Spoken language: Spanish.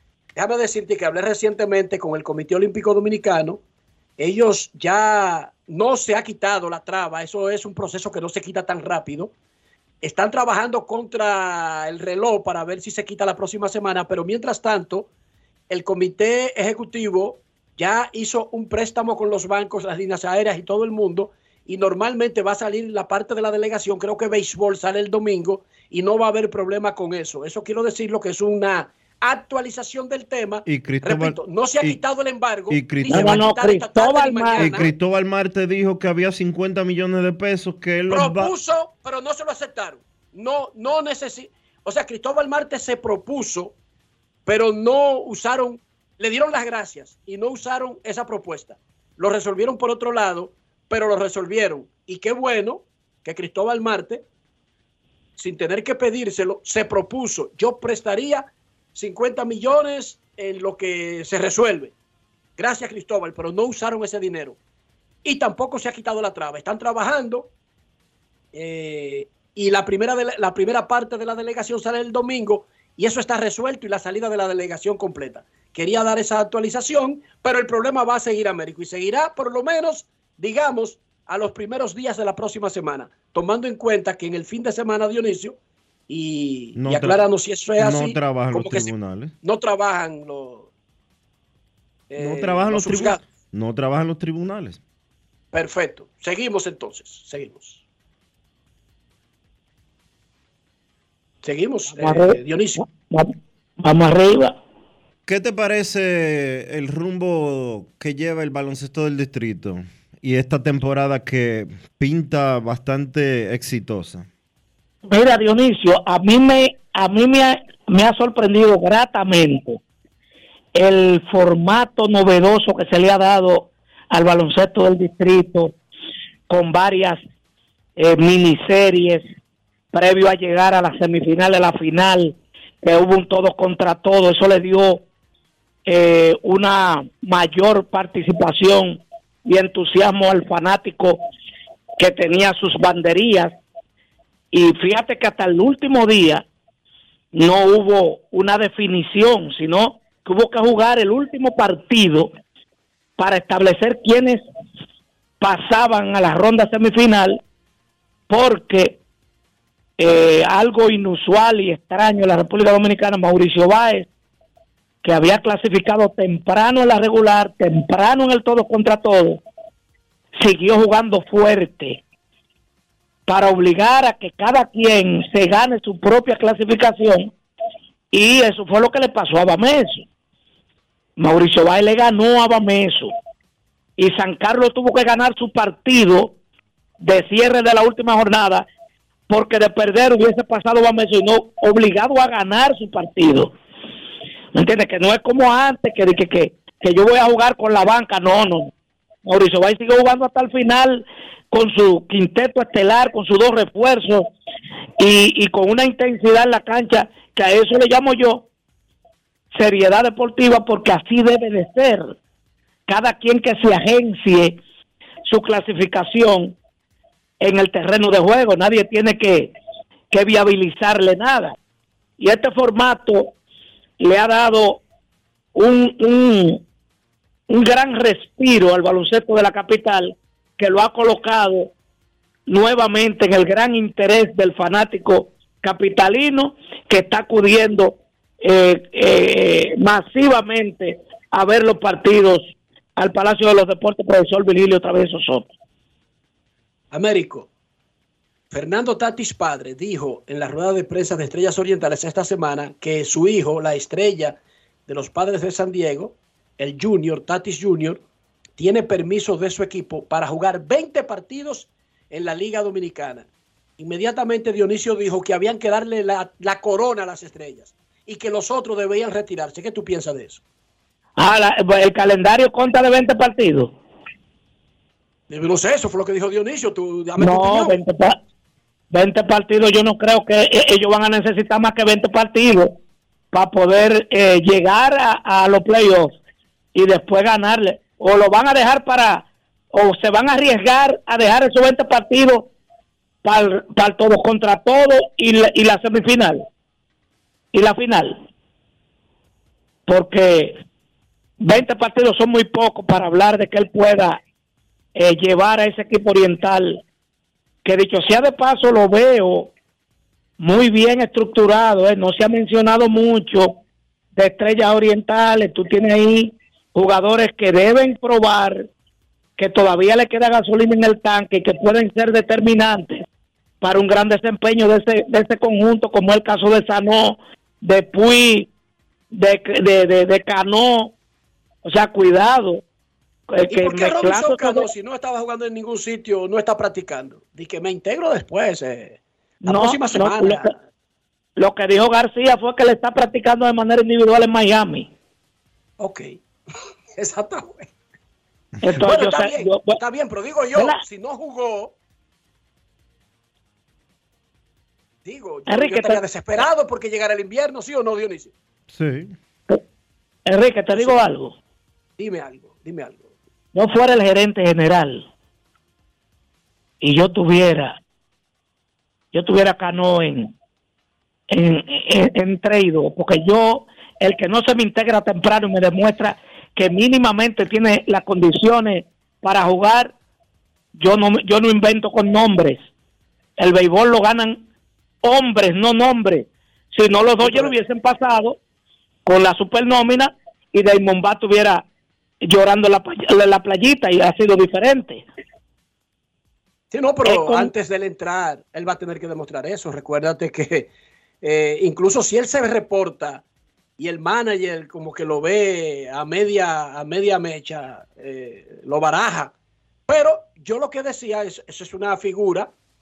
déjame decirte que hablé recientemente con el Comité Olímpico Dominicano. Ellos ya no se ha quitado la traba, eso es un proceso que no se quita tan rápido. Están trabajando contra el reloj para ver si se quita la próxima semana, pero mientras tanto, el Comité Ejecutivo ya hizo un préstamo con los bancos, las líneas aéreas y todo el mundo, y normalmente va a salir la parte de la delegación, creo que béisbol sale el domingo, y no va a haber problema con eso. Eso quiero decirlo que es una actualización del tema. Y Cristóbal, Repito, no se ha y- quitado el embargo. y Cristóbal- No, Cristóbal mañana. y Cristóbal Marte dijo que había 50 millones de pesos que él los va... propuso, pero no se lo aceptaron. No, no necesita. O sea, Cristóbal Marte se propuso, pero no usaron, le dieron las gracias y no usaron esa propuesta. Lo resolvieron por otro lado, pero lo resolvieron. Y qué bueno que Cristóbal Marte, sin tener que pedírselo, se propuso. Yo prestaría 50 millones en lo que se resuelve. Gracias, Cristóbal, pero no usaron ese dinero. Y tampoco se ha quitado la traba. Están trabajando eh, y la primera, de la, la primera parte de la delegación sale el domingo y eso está resuelto y la salida de la delegación completa. Quería dar esa actualización, pero el problema va a seguir, Américo, y seguirá por lo menos, digamos, a los primeros días de la próxima semana, tomando en cuenta que en el fin de semana, Dionisio, y, No y acláranos si eso es así, No trabajan los se- tribunales. no trabajan los... no eh, trabajan los, los tribunales. No trabajan los tribunales. Perfecto. Seguimos entonces, seguimos. Seguimos, Vamos eh. Dionisio. Vamos arriba. ¿Qué te parece el rumbo que lleva el baloncesto del distrito y esta temporada que pinta bastante exitosa? Mira, Dionisio, a mí me, a mí me ha, me ha sorprendido gratamente el formato novedoso que se le ha dado al baloncesto del distrito con varias eh, miniseries previo a llegar a la semifinal de la final, hubo un todo contra todo, eso le dio eh, una mayor participación y entusiasmo al fanático que tenía sus banderías. Y fíjate que hasta el último día no hubo una definición, sino que hubo que jugar el último partido para establecer quiénes pasaban a la ronda semifinal, porque eh, algo inusual y extraño en la República Dominicana, Mauricio Báez, que había clasificado temprano en la regular, temprano en el todo contra todo, siguió jugando fuerte para obligar a que cada quien se gane su propia clasificación y eso fue lo que le pasó a Bameso. Mauricio Báez le ganó a Bameso y San Carlos tuvo que ganar su partido de cierre de la última jornada porque de perder hubiese pasado Bameso y no obligado a ganar su partido. ¿Me entiendes? Que no es como antes, que, que, que, que yo voy a jugar con la banca, no, no. Mauricio Báez sigue jugando hasta el final con su quinteto estelar, con sus dos refuerzos y, y con una intensidad en la cancha que a eso le llamo yo seriedad deportiva porque así debe de ser. Cada quien que se agencie su clasificación en el terreno de juego, nadie tiene que, que viabilizarle nada. Y este formato le ha dado un, un, un gran respiro al baloncesto de la capital que lo ha colocado nuevamente en el gran interés del fanático capitalino que está acudiendo eh, eh, masivamente a ver los partidos al Palacio de los Deportes profesor Virgilio Travieso Soto. Américo, Fernando Tatis padre dijo en la rueda de prensa de Estrellas Orientales esta semana que su hijo, la estrella de los padres de San Diego, el Junior, Tatis Junior, tiene permiso de su equipo para jugar 20 partidos en la Liga Dominicana. Inmediatamente Dionisio dijo que habían que darle la, la corona a las estrellas y que los otros debían retirarse. ¿Qué tú piensas de eso? Ah, el calendario conta de 20 partidos. No sé, eso fue lo que dijo Dionisio. Tú, dame tu No, opinión. 20, pa- 20 partidos, yo no creo que eh, ellos van a necesitar más que 20 partidos para poder eh, llegar a, a los playoffs y después ganarle. O lo van a dejar para, o se van a arriesgar a dejar esos 20 partidos para para todos contra todo y la, y la semifinal y la final. Porque 20 partidos son muy pocos para hablar de que él pueda eh, llevar a ese equipo oriental que dicho sea de paso lo veo muy bien estructurado, ¿eh? no se ha mencionado mucho de estrellas orientales, tú tienes ahí jugadores que deben probar que todavía le queda gasolina en el tanque y que pueden ser determinantes para un gran desempeño de ese, de ese conjunto, como el caso de Sanó, de Puy, de, de, de, de Cano, o sea, cuidado. Eh, ¿Y por qué Robinson Cano, si no estaba jugando en ningún sitio, no está practicando? Di que me integro después, eh, la No, próxima no, semana. lo, que, lo que dijo García fue que le está practicando de manera individual en Miami. Ok, exactamente. Entonces, bueno, yo está sé- bien, yo- está bien, pero digo yo, ¿Verdad? si no jugó, digo, yo, Enrique, yo estaría te- desesperado porque llegara el invierno, ¿sí o no, Dionisio? Sí. Enrique, te digo algo. Dime algo, dime algo. Yo fuera el gerente general y yo tuviera, yo tuviera Cano en, en, en, en trade, porque yo, el que no se me integra temprano y me demuestra que mínimamente tiene las condiciones para jugar, yo no, yo no invento con nombres. El béisbol lo ganan hombres, no nombres. Si no, los Dodgers hubiesen pasado con la supernómina y Diamondback estuviera llorando en la, la playita y ha sido diferente. Sí, no, pero con- antes de él entrar, él va a tener que demostrar eso. Recuérdate que eh, incluso si él se reporta y el manager como que lo ve a media, a media mecha, eh, lo baraja. Pero yo lo que decía es, eso es una figura